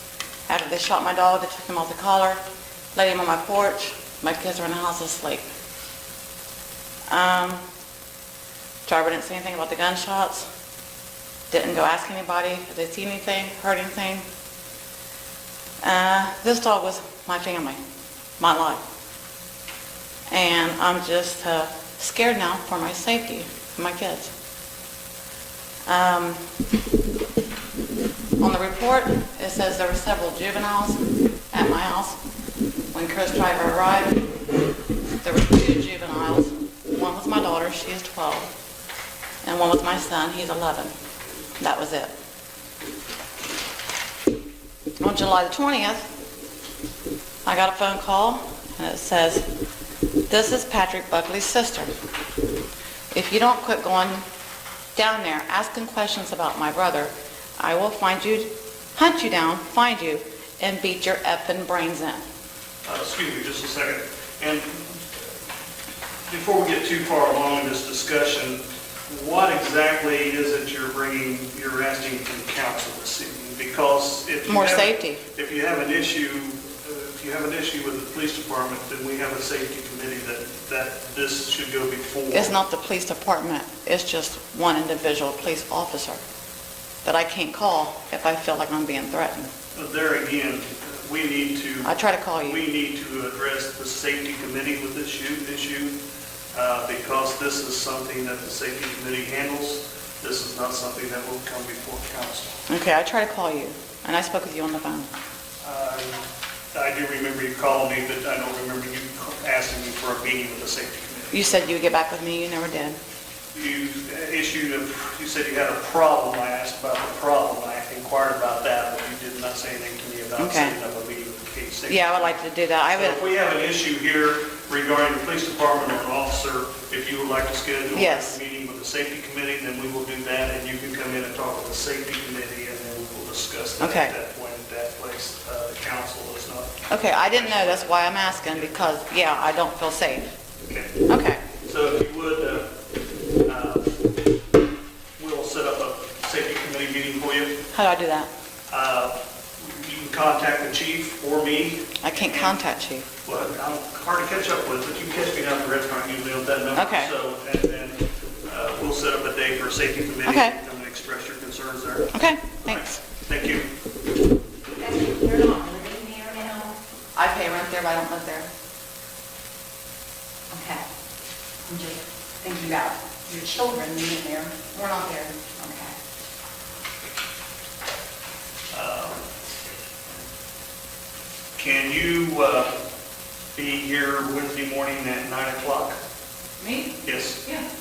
After they shot my dog, they took him off the collar, laid him on my porch. My kids were in the house asleep. Um, driver didn't say anything about the gunshots. Didn't go ask anybody if they see anything, heard anything. Uh, this dog was my family, my life. And I'm just uh, scared now for my safety, for my kids. Um, on the report, it says there were several juveniles at my house. When Chris Driver arrived, there were two juveniles. One was my daughter, she is 12, and one was my son, he's 11. That was it. On July the 20th, I got a phone call, and it says, "This is Patrick Buckley's sister. If you don't quit going down there asking questions about my brother, I will find you, hunt you down, find you, and beat your effing brains in." Uh, Excuse me just a second. And before we get too far along in this discussion, what exactly is it you're bringing, you're asking from council this evening? Because if you More have- safety. If you have an issue, uh, if you have an issue with the police department, then we have a safety committee that, that this should go before. It's not the police department, it's just one individual police officer that I can't call if I feel like I'm being threatened. There again, we need to. I try to call you. We need to address the safety committee with this issue, issue, uh, because this is something that the safety committee handles. This is not something that will come before council. Okay, I try to call you, and I spoke with you on the phone. Uh, I do remember you called me, but I don't remember you asking me for a meeting with the safety committee. You said you would get back with me, you never did. You uh, issued, a- you said you had a problem, I asked about the problem, I inquired about that, but you did not say anything to me about Okay. setting up a meeting with the safety. Yeah, I would like to do that, I So If would, we have an issue here regarding the police department or an officer, if you would like to schedule Yes. a meeting with the safety committee, then we will do that, and you can come in and talk with the safety committee, and then we will discuss that Okay. at that point, at that place. Uh, The council is not, okay, I didn't know, that's why I'm asking, because, yeah, I don't feel safe. okay. Okay, So if you would, uh, uh, we'll set up a safety committee meeting for you. how do I do that? Uh, You can contact the chief or me, I can't contact you. Well, I'm hard to catch up with, but you can catch me down at the restaurant usually on that number. Okay. So, and then uh, we'll set up a day for a safety committee. Okay. Come and express your concerns there. Okay, thanks. Thank you. You're not living there now? I pay rent there, but I don't live there. Okay. I'm just thinking about your children living there. We're not there. Okay. Um, Can you uh, be here Wednesday morning at 9 o'clock? Me? Yes. Yeah.